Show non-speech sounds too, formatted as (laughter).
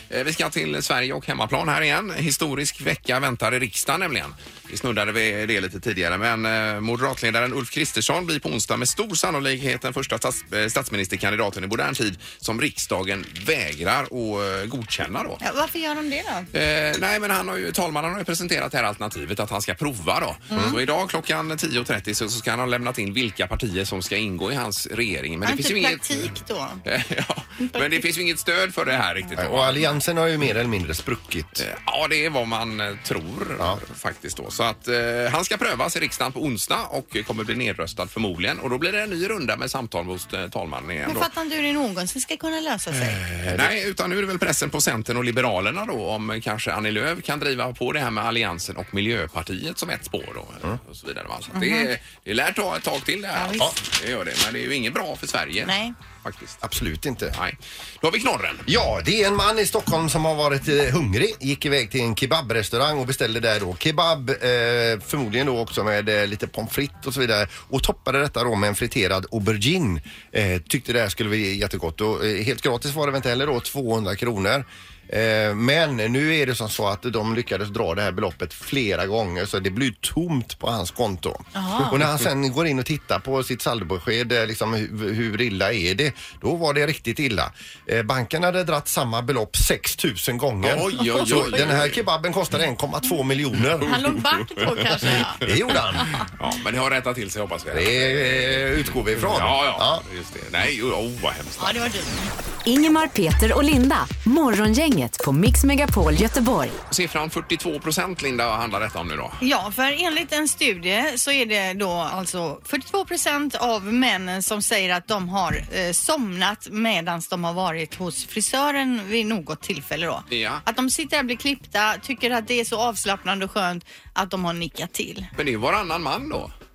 Eh, Vi ska till Sverige och hemmaplan här igen. Historisk vecka väntar i riksdagen nämligen. Vi snuddade vid det lite tidigare, men eh, moderatledaren Ulf Kristersson blir på onsdag med stor sannolikhet den första stats eh, statsministerkandidaten i modern tid som riksdagen vägrar att eh, godkänna då. Ja, varför gör de det då? Eh, nej, men han har ju, talmannen har ju presenterat det här alternativet att han ska prova då. Mm. Så idag klockan 10.30 så, så ska han ha lämnat in vilka partier som ska ingå i hans regering. Men Har det finns inte ju inget... praktik då? (laughs) ja, men det finns ju inget stöd för det här riktigt. Och alliansen har ju mer eller mindre spruckit. Eh, Ja, det är vad man eh, tror eh, faktiskt då. Så att eh, han ska prövas i riksdagen på onsdag och eh, kommer bli nedröstad förmodligen. Och då blir det en ny runda med samtal hos eh, talmannen igen Men då. Eh, fattar inte hur det någonsin ska kunna lösa sig. Nej, utan nu är det väl pressen på Centern och Liberalerna då om eh, kanske Annie Lööf kan driva på det här med Alliansen och Miljöpartiet som ett spår då. eh, Och så vidare. va. Så att det, är- det lär ta ett tag till det här. Mm. Ja, det gör det. Men det är ju inget bra för Sverige. Nej. Faktiskt. Absolut inte. Nej. Då har vi knorren. Ja, det är en man i Stockholm som har varit eh, hungrig. Gick iväg till en kebabrestaurang och beställde där då kebab, eh, förmodligen då också med eh, lite pommes frites och så vidare. Och toppade detta då med en friterad aubergine. Eh, tyckte det här skulle bli jättegott och eh, helt gratis var det väl inte heller då, 200 kronor. Eh, Men nu är det som så att de lyckades dra det här beloppet flera gånger så det blir tomt på hans konto. Och när han sen går in och tittar på sitt saldobesked, eh, liksom, hur, hur illa är det? Då var det riktigt illa. Eh, Banken hade dratt samma belopp 6 000 gånger. Oj, oj, oj, så oj. den här kebaben kostade 1,2 miljoner. Han låg back då kanske. (laughs) ja. Det gjorde han. Ja, men det har rättat till sig hoppas vi. Det eh, utgår vi ifrån. Ja, ja, just det. Nej, oh, vad hemskt. Ja, det var dumt. Ingemar, Peter och Linda. Morgongänget Morgongänget på Mix Megapol Göteborg. Siffran 42 procent, Linda, handlar detta om nu då. Ja, för enligt en studie så är det då alltså 42 procent av männen som säger att de har eh, somnat medan de har varit hos frisören vid något tillfälle då. Ja. Att de sitter där och blir klippta, tycker att det är så avslappnande och skönt att de har nickat till. Men det är ju varannan man då.